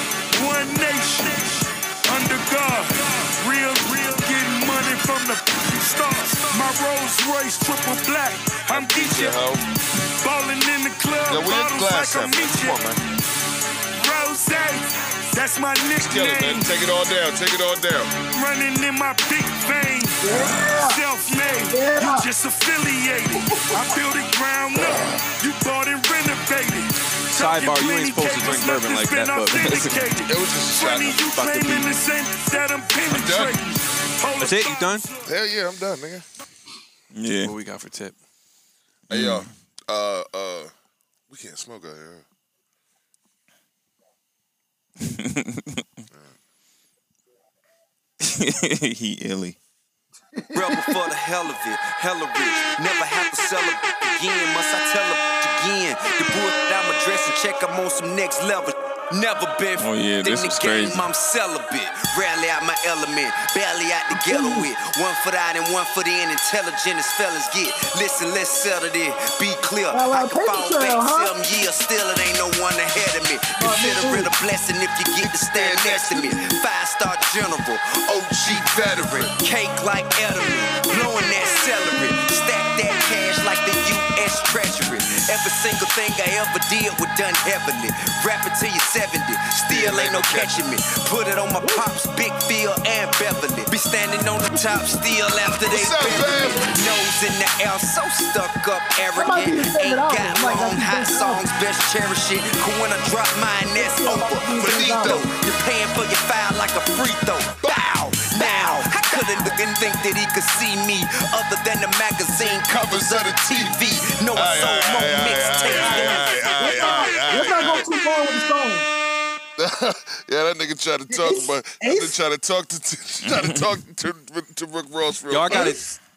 One nation, under God. Real, real, getting money from the f***ing stars. My Rolls Royce, triple black. I'm Yo, Geechee. Ballin' in the club, yo, we in the bottles glass like I'm up. man. Come on, Meechee. man. Rose, that's my Kill it, man. nickname. Take it all down. Take it all down. Running in my big veins. Self-made, you Yeah. just affiliated. I built it ground up, you bought and renovated. Sidebar, you ain't supposed to drink bourbon like that, but- It was just a shot. Funny you Fuck the claiming the same that I'm penetrating. That's it. You done? Hell yeah, I'm done, nigga. Yeah. What we got for tip? Hey, yo. Uh, uh, we can't smoke out here. he illy. Rebel for the hell of it, hell of rich. Never have to sell it again, must I tell her again? The bull that I'm addressing, check I'm on some next level. Never been Oh, yeah, in this the was game, crazy. I'm celibate. Rarely out my element, barely out the ghetto with. One foot out and one foot in, intelligent as fellas get. Listen, let's settle this, be clear. Well, I uh, could paper fall trail, back huh? some years, still it ain't no one ahead of me. Consider it a blessing if you get to stand next to me. Five star general, OG veteran, cake like Edelman, blowing that celery. Stack that cash like the U.S. Treasury. Every single thing I ever did was done heavily. Rapping till you're 70, still ain't no catching me. Put it on my pops, Big Phil and Beverly. Be standing on the top still after they bury me. Nose in the air, so stuck up, might be arrogant. his favorite Ain't album. got Like, long, that's hot his favorite songs, best cherish it. 'Cause when I drop mine, that's over. Finito, you're paying for your foul like a free throw. Bow, now. I couldn't look and think that he could see me other than the magazine covers of the TV. No, I sold more mixtapes than Let's not go too far with the song. yeah, that nigga tried to talk, but that nigga tried to talk to, to tried to talk to to Rick Ross. Real Y'all got quick. it.